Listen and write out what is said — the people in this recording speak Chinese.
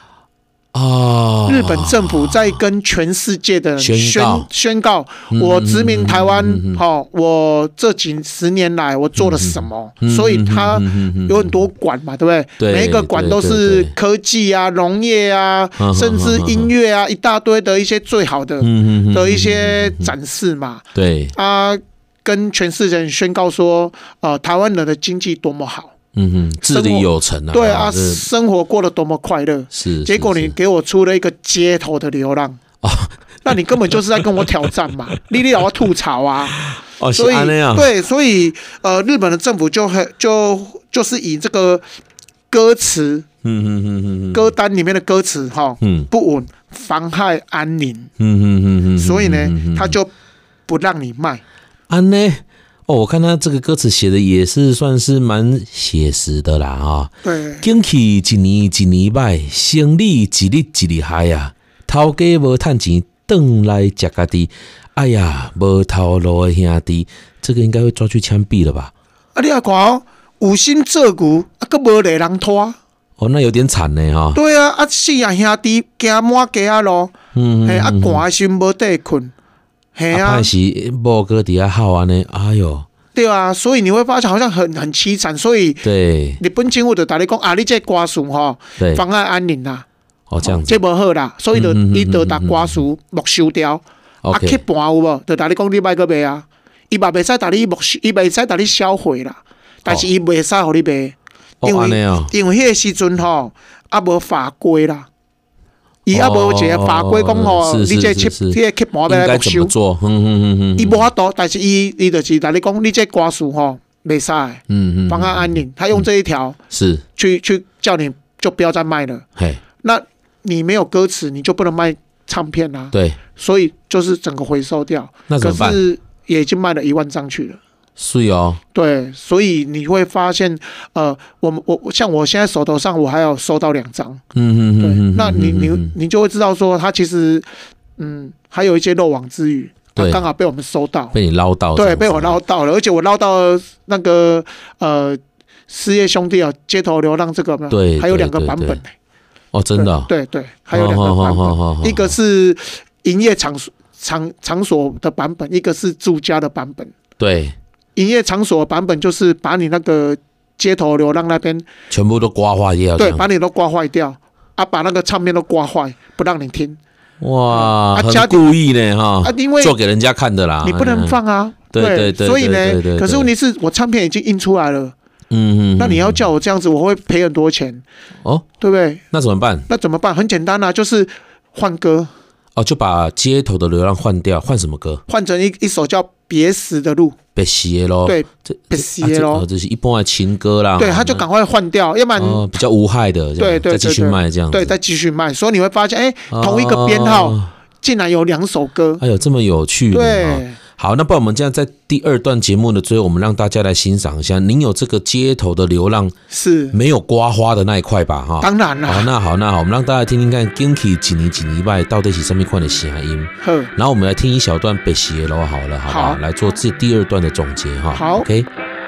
啊，日本政府在跟全世界的人宣宣告宣告嗯，我殖民台湾嗯嗯嗯嗯，哦，我这几十年来我做了什么，嗯所以它有很多馆嘛，对不对？对每一个馆都对对是对科技啊、农业啊嗯，甚至音乐啊，一大堆的一些最好的嗯嗯嗯的一些展示嘛，对，啊，跟全世界人宣告说，呃，台湾人的经济多么好，嗯哼，治理有成啊，对啊，这是生活过得多么快乐，是，结果你是给我出了一个街头的流浪哦 那你根本就是在跟我挑 战嘛，莉莉老要吐槽啊，哦，所所以以样，对，所以呃，日本的政府就很就就是以这个歌词嗯嗯嗯嗯歌单里面的歌词哈嗯不稳，妨害安宁，嗯嗯嗯，所以呢，他就不让你卖。安呢？哦，我看他这个歌词写的也是算是蛮写实的啦啊、对，景气一年一年歹，生理一日一日害啊！头家无趁钱，转来食家己。哎呀，无头路的兄弟，这个应该会抓去枪毙了吧？啊，你啊看哦，有心做牛，啊，佫无个人拖。啊哦，那有点惨呢哈。对啊，啊，四啊兄弟行满街啊路，嗯嘿，啊，寒的时无地困，嘿啊，啊派，是某哥底下好安呢。哎呦，对啊，所以你会发现好像很很凄惨，所以对日本政府就打你讲啊，你这歌词吼对，妨碍安宁啦，哦这样子这无好啦，所以就嗯嗯嗯你就嗯把嗯歌词没收掉，啊，去，OK，盘有无？就打你讲你卖个卖啊，伊嘛袂使打你没收，伊袂使打你销毁啦，但是伊袂使互你卖。因哦为安尼哦，因为迄个时阵吼，啊无法规啦，伊啊无一个法规讲哦吼，是是你这是吸是迄个吸盘要应来该没怎么收，做？嗯嗯嗯嗯，伊无法度，但是伊伊就是来你讲，你这歌词吼袂使的，嗯嗯妨碍安宁，他用这一条是去去叫你就不要再卖了。嘿，那你没有歌词，你就不能卖唱片啦、对，所以就是整个回收掉。那怎可么办？是也已经卖了一万张去了。是哦，对，所以你会发现，呃，我们我我像我现在手头上我还有收到两张，嗯嗯对，嗯嗯，那你嗯嗯你嗯你就会知道说，它其实嗯还有一些漏网之鱼，它对刚好被我们收到，被你捞到，对，被我捞到了，而且我捞到那个呃失业兄弟啊，街头流浪这个有没有对还有两个对对版本对呢，哦，真的哦、对对，还有两个版好好好好好本，一个是营业场所场场所的版本，一个是住家的版本。对，营业场所的版本就是把你那个街头流浪那边，全部都刮花掉，对，啊这样把你都刮坏掉，啊，把那个唱片都刮坏，不让你 听哇，啊家很里故意呢哈、啊，因为做给人家看的啦，哎你不能放啊，哦对对对对所以对对对呢，可是问题是我唱片已经印出来了，嗯，嗯嗯，那你要叫我这样子，我会赔很多钱，哦，对不对？那怎么办？那怎么办？很简单啊，就是换歌，哦，就把街头的流浪换掉，换什么歌？换成一一首叫《别死的路》，别歇咯，对，这，别啊死这咯哦，这是一般的情歌啦，对，哦他就赶快换掉，要不然哦，比较无害的，这样对对再继续对对卖这样子，对再继续卖。所以你会发现，哎，同一个编号哦，竟然有两首歌，哎呦，这么有趣呢，哦对。好，那不然我们这样在第二段节目的最后，我们让大家来欣赏一下，您有这个街头的流浪是，没有刮花的那一块吧？哈、当然好，啦，那好，那好，我们让大家听听看 Ginky 几年几年拜到底是什么款的声音，呵，然后我们来听一小段北西楼好了，好不好？好来做这第二段的总结哈。好，OK。哦